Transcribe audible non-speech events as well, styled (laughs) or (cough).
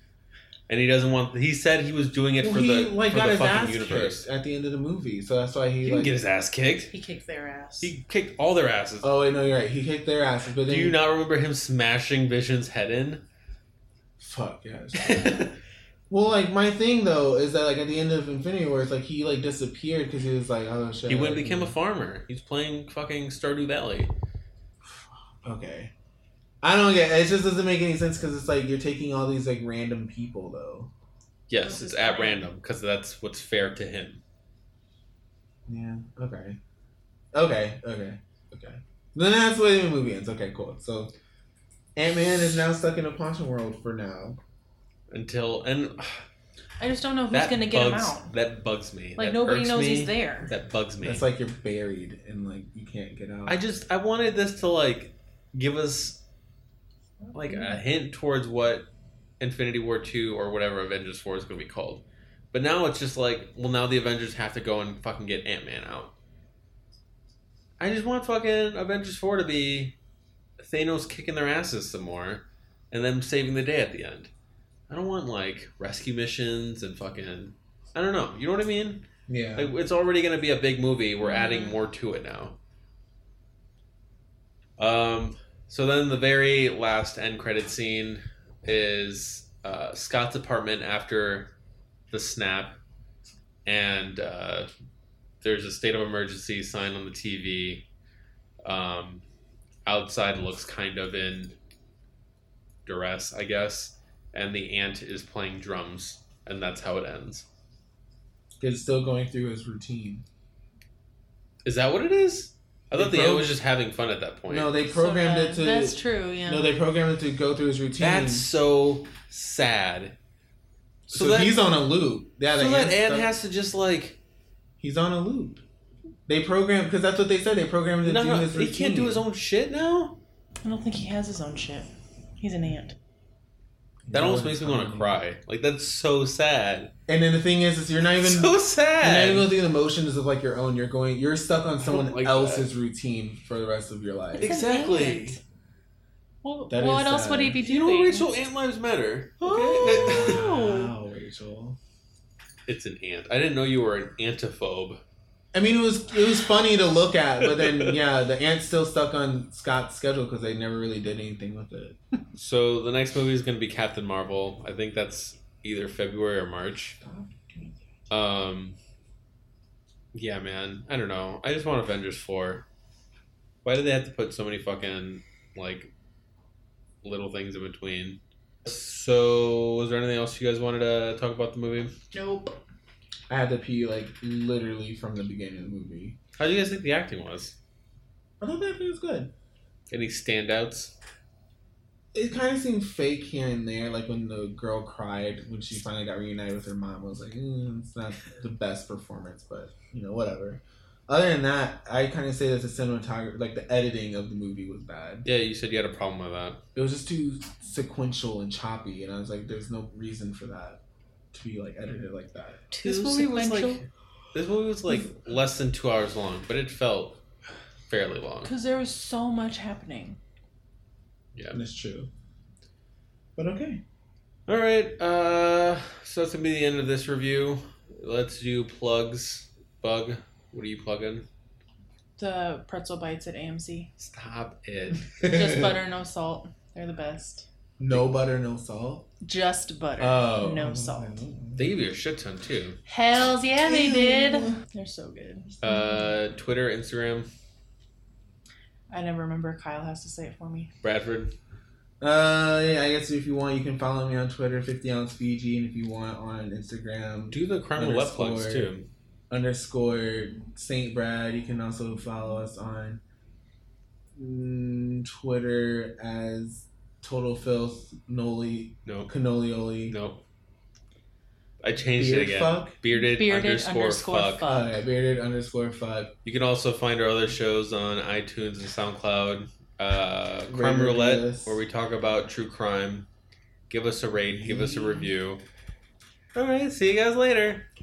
and he doesn't want. He said he was doing it Well, for he the like for got the his ass fucking universe. kicked at the end of the movie, so that's why He he, didn't like. get his ass kicked. He kicked their ass. He kicked all their asses. oh wait, no, you're right. He kicked their asses, but Do then you not remember him smashing Vision's head in? fuck (laughs) yes. well, like my thing though is that like at the end of Infinity War, it's like he like disappeared because he was like, oh shit. he went like, and became a farmer. He's playing fucking Stardew Valley. Okay. I don't get. It just doesn't make any sense because it's like you're taking all these like random people though. Yes, This it's is at fine. random because that's what's fair to him. Yeah. Okay. Okay. Okay. Okay. Then that's where the movie ends. Okay. Cool. So Ant Man is now stuck in a quantum world for now. Until and I just don't know who's that going to bugs get him out. that bugs me. Like That nobody irks knows me. he's there. That bugs me. It's like you're buried and like you can't get out. I just I wanted this to like give us like a hint towards what Infinity War two or whatever Avengers four is going to be called. But now it's just like, well, now the Avengers have to go and fucking get Ant Man out. I just want fucking Avengers four to be Thanos kicking their asses some more, and them saving the day at the end. I don't want like rescue missions and fucking. I don't know. You know what I mean? yeah. Like, it's already going to be a big movie. We're adding more to it now. Um, so then the very last end credit scene is uh, Scott's apartment after the snap, and uh, there's a state of emergency sign on the TV. Um, outside looks kind of in duress, I guess, and the ant is playing drums, and that's how it ends. It's still going through his routine. Is that what it is? I They thought the broke- ant was just having fun at that point. No, they programmed it to. That's true. Yeah. No, they programmed it to go through his routine. that's so sad. so So, that, he's on a loop. Yeah, so the that ant ant stuff- has to just like He's on a loop. They programmed because that's what they said. They programmed him to no, do no, his he routine. can't do his own shit now. I don't think he has his own shit. He's an ant. That almost makes me want to cry. Like that's so sad. And then the thing is, is you're not even so you're not sad. even going through the motions of like your own. You're going. You're stuck on someone like else's routine for the rest of your life. It's Exactly. It's an ant. Well, That what is else sad. would he be you doing? know what, Rachel? Ant lives matter. (laughs) Okay. Oh. Wow, Rachel. it's an ant. I didn't know you were an antiphobe. I mean, it was it was funny to look at, but then yeah, the ant's still stuck on Scott's schedule because they never really did anything with it. So the next movie is going to be Captain Marvel. I think that's either February or March. Um. Yeah, man. I don't know. I just want Avengers four. Why do they have to put so many fucking like little things in between? So, was there anything else you guys wanted to talk about the movie? Nope. I had to pee like literally from the beginning of the movie. How do you guys think the acting was? I thought that was good. Any standouts? It kind of seemed fake here and there, like when the girl cried when she finally got reunited with her mom. I was like, mm, it's not the best performance, but you know, whatever. Other than that, I kind of say that the cinematography, like the editing of the movie, was bad. Yeah, you said you had a problem with that. It was just too sequential and choppy, and I was like, there's no reason for that to be like edited like that. Two sequential. like this movie was like less than two hours long, but it felt fairly long. Because there was so much happening. Yeah. And it's true. But okay. All right, uh, so that's gonna be the end of this review. Let's do plugs. Bug, what are you plugging? The pretzel bites at AMC. Stop it. (laughs) Just butter, no salt. They're the best. No butter, no salt. Just butter. Uh, Oh. No salt. They give you a shit ton too. Hells yeah, they Ew. did. They're so good. Uh, Twitter, Instagram, I never remember. Kyle has to say it for me. Bradford. Uh, yeah, I guess if you want, you can follow me on Twitter, 50 ounce BG, and if you want on Instagram Do the crime roulette plugs Underscore. too. underscore Saint Brad. You can also follow us on mm, Twitter as Total Filth Noli No, Canolioli. no. I changed it Beard again. fuck? Bearded, Bearded underscore, underscore fuck. fuck. Uh, bearded underscore fuck. You can also find our other shows on iTunes and SoundCloud. Uh, crime Rate and roulette, review us. where we talk about true crime. Give us a rate. Give us a review. All right. See you guys later.